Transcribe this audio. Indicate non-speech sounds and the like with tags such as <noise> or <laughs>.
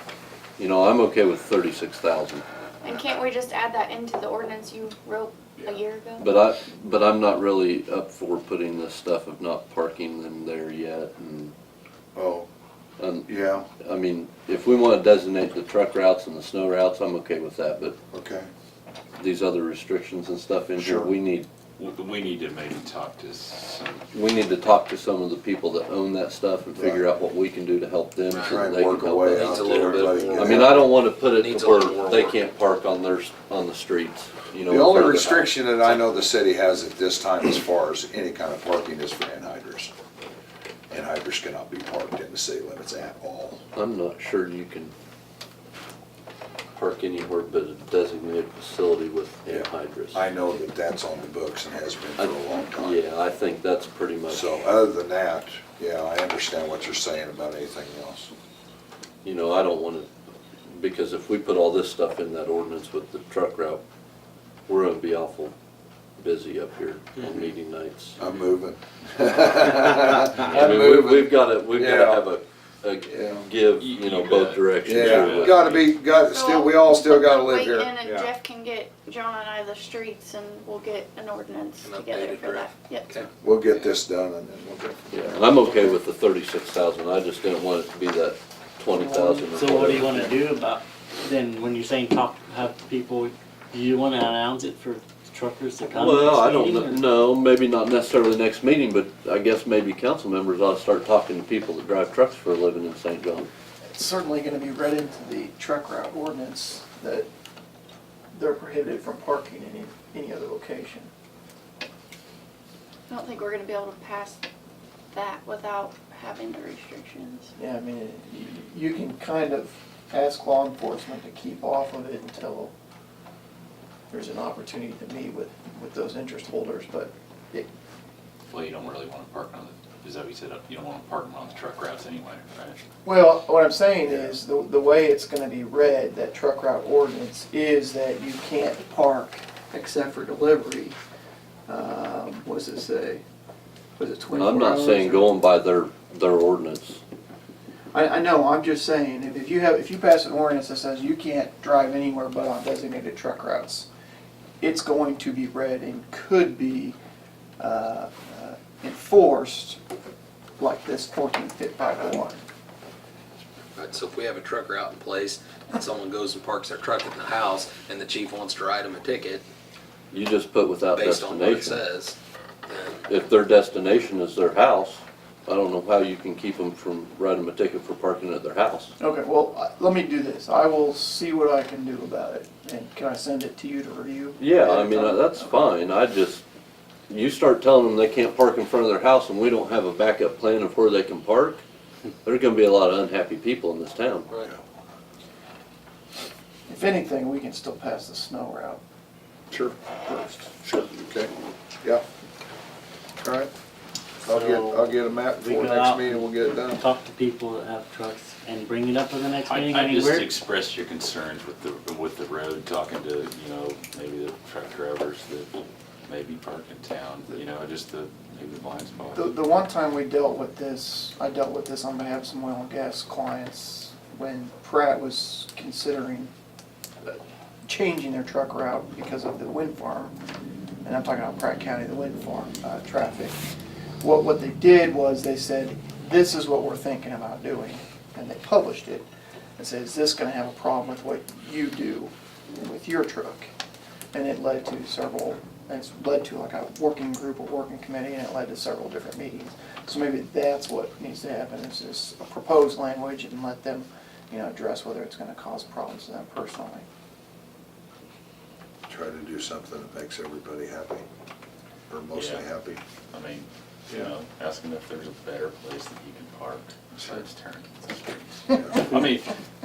You know, I'm okay with thirty-six thousand, And can't we just add that into the ordinance you wrote a year ago? but I, but I'm not really up for putting this stuff of not parking them there yet and, Oh, and, yeah, I mean, if we wanna designate the truck routes and the snow routes, I'm okay with that, but okay. these other restrictions and stuff in here, Sure. we need, We- We need to maybe talk to some, we need to talk to some of the people that own that stuff and figure out what we can do to help them so Try that and they can work a help way us. out Needs a that little bit everybody more. gets I it. mean, I don't wanna put it Needs to a little where more they work. can't park on their, on the streets, you know. The only in front of house. restriction that I know the city has at this time as far as any kind of parking is for anhydrous. Anhydrous cannot be parked in the city limits at all. I'm not sure you can park anywhere but a designated facility with Yeah. anhydrous. I know that that's on the books and has been for a long time. Yeah, I think that's pretty much, So uh, other than that, yeah, I understand what you're saying about anything else. you know, I don't wanna, because if we put all this stuff in that ordinance with the truck route, we're gonna be awful busy up here Mm-hmm. on meeting nights. I'm <laughs> moving. I I'm mean, we- moving. We've gotta, we've gotta Yeah. have a, Yeah. a give, you know, both directions. <laughs> Yeah, or gotta be, got, still, we all still gotta live Wait, here. and then Yeah. Jeff can get John and I the streets and we'll get an ordinance An together updated for that. draft. Yep. Okay. We'll get this done and then we'll go. from Yeah, there. I'm okay with the thirty-six thousand, I just didn't want it to be that twenty thousand. So what do you wanna do about, then when you're saying talk, have people, do you wanna announce it for truckers to come? to this Well, I don't know, meeting, or- no, maybe not necessarily the next meeting, but I guess maybe council members ought to start talking to people that drive trucks for a living in St. John. It's certainly gonna be read into the truck route ordinance that they're prohibited from parking in any, any other location. I don't think we're gonna be able to pass that without having the restrictions. Yeah, I mean, it- you you can kind of ask law enforcement to keep off of it until there's an opportunity to meet with, with those interest holders, but it, well, you don't really wanna park on the, is that what you said, you don't wanna park them on the truck routes anyway, right? Well, what I'm saying is, the, the way it's gonna be read, that truck route ordinance, is that you can't park except for delivery. Um, what does it say? Was it And twenty-four I'm not hours saying or- going by their, their ordinance. I, I know, I'm just saying, if, if you have, if you pass an ordinance that says you can't drive anywhere but on designated truck routes, it's going to be read and could be, uh, uh, enforced like this fourteen fit five oh one. Right, so if we have a trucker out in place and someone goes and parks their truck in the house and the chief wants to write them a ticket You just put without based on what it destination. says, then If their destination is their house, I don't know how you can keep them from writing a ticket for parking at their house. Okay, well, I- let me do this. I will see what I can do about it. And can I send it to you to review? Yeah, I mean, uh, that's fine, I just, you start telling them they can't park in front of their house and we don't have a backup plan of where they can park, there're gonna be a lot of unhappy people in this town. right, If anything, we can still pass the snow route Sure, first. sure, okay, yeah. All right, I'll get, I'll get a map We for go next out. meeting, we'll get it done. Talk to people that have trucks and bring it up for the next I, meeting, I I mean, just we're, expressed your concerns with the, with the road, talking to, you know, maybe the truck drivers that maybe park in town, you know, just the, maybe the blind spot. The, the one time we dealt with this, I dealt with this on behalf of some oil and gas clients when Pratt was considering uh, changing their truck route because of the wind farm. And I'm talking about Pratt County, the wind farm, uh, traffic. What, what they did was they said, this is what we're thinking about doing. And they published it and said, is this gonna have a problem with what you do with your truck? And it led to several, and it's led to like a working group or working committee, and it led to several different meetings. So maybe that's what needs to happen, is just a proposed language and let them, you know, address whether it's gonna cause problems to them personally. Try to do something that makes everybody happy, or mostly Yeah. happy. I mean, you know, ask them if there's a better place that you can park besides turning. Yeah. I mean,